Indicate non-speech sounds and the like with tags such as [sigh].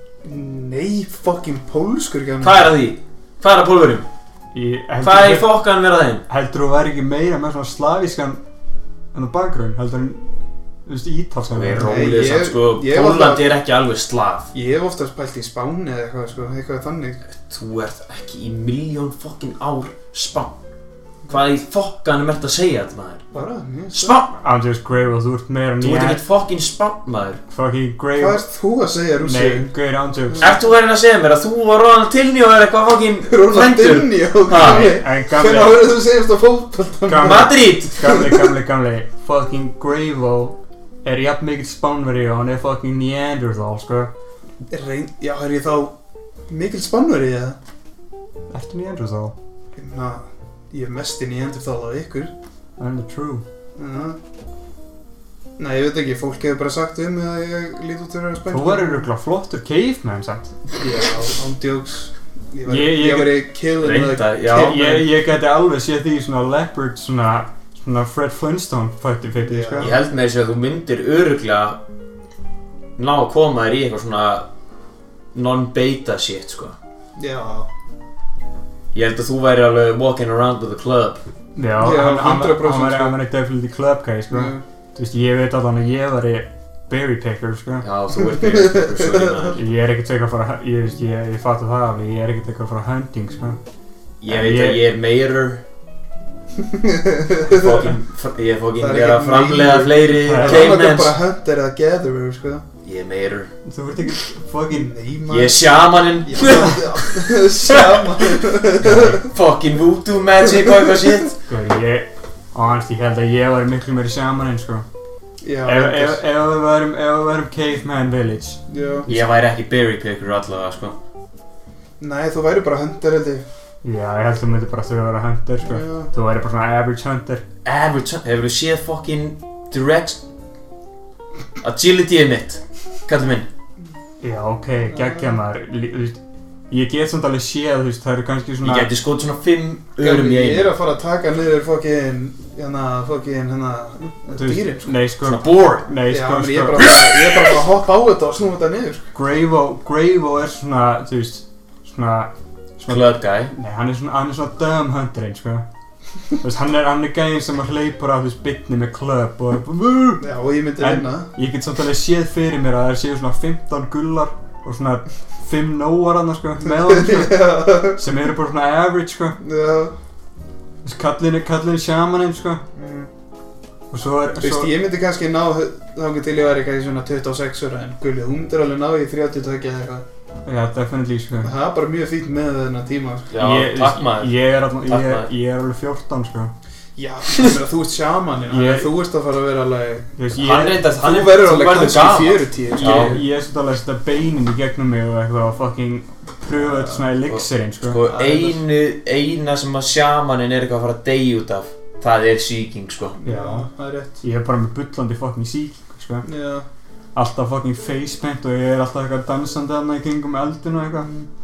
Nei, fucking pólskur gæmur Hvað er að því? Hvað er að pólverum? Ég, heldur, Hvað er í fokkan verið að þeim? Heldur þú væri ekki meira með svona slavískan en á bakgrunn, heldur en, þú veist, ítalskan Við eða? Nei, rólið ég- samt, sko ég var Pólland það- er ekki alveg slav Ég hef ofta spælt í Spáni eða eitthvað sko Eitthvað þannig Þú ert ekki í miljón fokkin ár spán Hvað í fokkanum ert að segja þetta maður? Bara, mjög stöð. Spam! Andrews Gravel, þú ert meira en Þú ég ert ekkert fokkin spam maður Fucking Hvað Gravel ert þú að segja, Rússi? Nei, Gaur Andrews Ert þú verið að segja mér að þú var Ronald Tilney og er eitthvað fokkin Rúnar Dinni og Ha, Gamli. En Hvernig gamli, verður þú segjast á fótboltan? gamli, Madrid gamli, gamli, gamli Fucking Gravel er jafn mikill spánveri og hann er fucking Neanderthal, sko Reyn, já, er ég þá mikil spannur í það? Ertu Neanderthal? Ég meina, Hérna, ég er mestinn í endurþála af ykkur. I'm the true Já. Nei, ég veit ekki, fólk hefur bara sagt við mig að ég lít út fyrir að spænka. Þú verður ykkur flottur caveman, sagt Já, ándjóks. Ég var, Ég- ég, ég- var í killin Reynda, já Ég, ég geti alveg séð því svona leopard, svona, svona Fred Flintstone fætti fyrir, Já. sko Ég held með þessu að þú myndir öruglega ná að koma þér í eitthvað svona non-beta shit sko Já, Ég held að þú væri alveg walking around with a club Já, Já, hann, hann, 100% hann var, sko. hann var definitely club guy, [laughs] sko Mm. Þú veist, ég veit allan að ég væri berry picker, sko Já, þú ert [laughs] með svo í maður Ég er ekkert eitthvað að fara, ég veist, ég, ég fattu það alveg, ég er ekkert eitthvað að fara hunting, sko Ég veit að ég er meirur Fokkin, ég er fokkin Það er ég er að ekki framlega meirur. fleiri Það er það er caymans bara hunter eða gatherer, sko. Ég er meirur Þú ert ekkert fucking Nei, Ég er shamaninn Já, sama. Fokkin voodoo magic og eitthvað [laughs] shit Sko, ég, honest, ég held að ég væri miklu meiri samaninn, sko Já, Ef hunter. ef- ef við værum, ef við værum caveman village Já. Ég væri ekki berry picker allavega sko Nei, þú væri bara hunter, held ég. Já, ég held að þú myndir bara þau að vera hunter, sko Já. Þú væri bara svona average hunter Average Hefur þú séð fokkin direct Agilityið mitt Kallum minn Já, ok, geggja Mm. maður Lí- Þú veist, ég get samt alveg séð, þú veist, það eru kannski Ég svona geti skot svona 5 örum í Ég er einu að fara að taka niður fokkin, hérna, fokkin, hérna, þú veist, dýrin, sko. Nei, sko, Svona board nei, Já, sko, menn ég er sko bara ég er bara að fara að hoppa á þetta og snúa þetta niður, sko. Gravo, Gravo er svona, þú veist, svona Club guy Nei, hann er svona, hann er svona dumb hunter einn, [laughs] sko Þú veist, hann er, hann er gæðin sem að hleypur á þessu bitni með klöp og Já, og ég myndi En- vinna. [laughs] Ég get samt alveg séð fyrir mér að það séu svona 15 gullar og svona 5 nóar annars, sko, með hann, sko Já, sem eru bara svona average, sko já. Þú veist, kallin er, kallin er shamaninn, sko Mm. og svo er, Þú svo, veist, ég myndi kannski ná þangað til ég væri kannski svona 26 ára, en gulli, hún myndir alveg ná í 32 eða eitthvað. já, definitely, sko Það er bara mjög fínt með þennan tíma, sko. Já, ég, takk maður ég er, allan, Takk, ég, maður. ég er alveg 14 sko Já, ég meina, þú ert sjamaninn, Ég- yeah. þú ert að fara að vera alveg, Þú veist, ég, Hann reyndar, hann þú er, verður alveg verður kannski gamall 40, sko. ég, ég er svolítið alveg að setja beinin í gegnum mig og eitthvað og fucking pröfa þetta svona elixirinn sko Sko, einu, eina sem að sjamaninn er eitthvað að fara að deyja út af Það er sýking, sko já, það er rétt. ég er bara með bullandi fucking sík sko Já, alltaf fucking facepent og ég er alltaf eitthvað dansandi þarna í kringum eldin og eitthvað